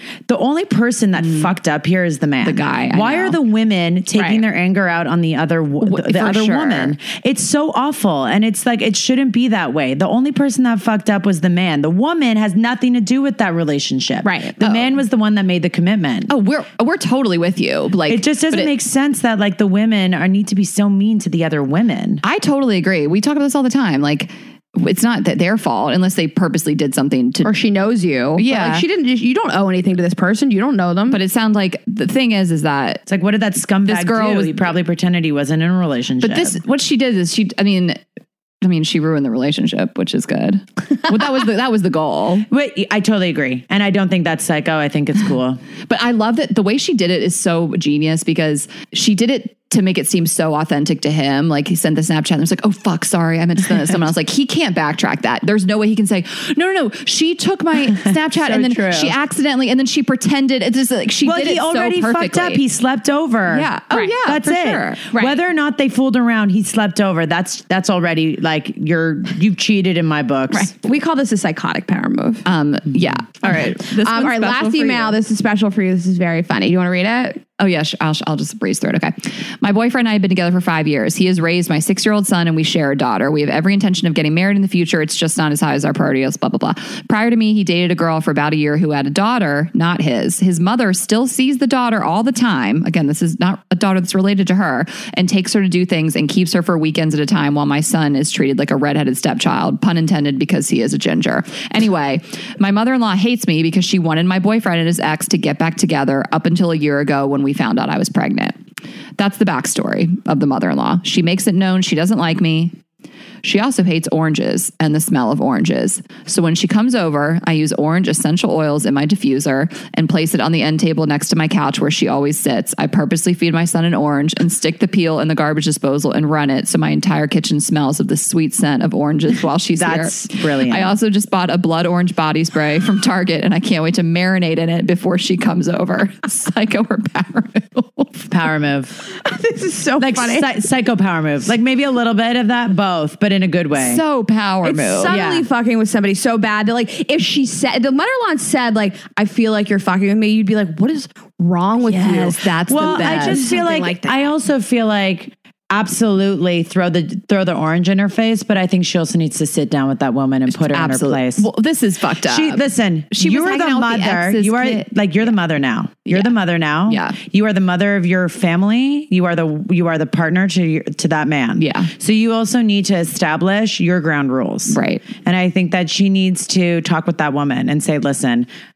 The only person that mm. fucked up here is the man. The guy, I Why know. are the women taking Right. their anger out on the other the, the for other sure. woman? It's so awful, and it's like it shouldn't be that way. The only person that fucked up was the man. The woman has nothing to do with that relationship. Right. The Oh. man was the one that made the commitment. oh, we're we're totally with you. Like It just doesn't it- make sense that like the women are need to be so mean to the other women. I totally agree. We talk about this all the time. Like it's not that their fault unless they purposely did something to or she knows you. Yeah. like, she didn't, you don't owe anything to this person. You don't know them. but it sounds like the thing is is that It's like, what did that scumbag This girl do? was- he probably pretended he wasn't in a relationship. but this what she did is she I mean I mean, she ruined the relationship, which is good. well, that was the, that was the goal. But I totally agree. And I don't think that's psycho. I think it's cool. But I love that the way she did it is so genius because she did it to make it seem so authentic to him. Like he sent the Snapchat and was like, oh, fuck, sorry. I meant to send this to someone else. Like he can't backtrack that. There's no way he can say, no, no, no. She took my Snapchat and then true. she accidentally, and then she pretended. It's just like she well, did he it already so fucked up. He slept over. Yeah. Oh, Right. yeah. That's for it. Sure. Right. Whether or not they fooled around, he slept over. That's that's already like you're you've cheated in my books. We call this a psychotic power move. Um, yeah. All right. This Um, all one's right, special last email. you. This is special for you. This is very funny. Do you want to read it? Oh, yeah, I'll, I'll just breeze through it. Okay. My boyfriend and I have been together for five years. He has raised my six year old son and we share a daughter. We have every intention of getting married in the future. It's just not as high as our priority blah, blah, blah. Prior to me, he dated a girl for about a year who had a daughter, not his. His mother still sees the daughter all the time. Again, this is not a daughter that's related to her and takes her to do things and keeps her for weekends at a time while my son is treated like a redheaded stepchild, pun intended, because he is a ginger. Anyway, my mother in law hates me because she wanted my boyfriend and his ex to get back together up until a year ago when we found out I was pregnant. That's the backstory of the mother in law. She makes it known she doesn't like me. She also hates oranges and the smell of oranges. So when she comes over, I use orange essential oils in my diffuser and place it on the end table next to my couch where she always sits. I purposely feed my son an orange and stick the peel in the garbage disposal and run it so my entire kitchen smells of the sweet scent of oranges while she's That's here. brilliant. I also just bought a blood orange body spray from Target and I can't wait to marinate in it before she comes over. Psycho or power move. Power move. this is so Like funny. psy- psycho power move. Like maybe a little bit of that, both, but in a good way. So power It's move. suddenly Yeah. fucking with somebody so bad that like if she said the mother-in-law said like I feel like you're fucking with me, you'd be like, what is wrong with Yes, you? that's well, the best. I just feel Something like, like. I also feel like absolutely throw the throw the orange in her face, but I think she also needs to sit down with that woman and put her in her place. Well, this is fucked up. She listen. She you are the with the mother. you are kid. like you're the mother now. You're Yeah. the mother now. Yeah. You are the mother of your family. You are the you are the partner to your, to that man. Yeah. So you also need to establish your ground rules. Right. And I think that she needs to talk with that woman and say, listen.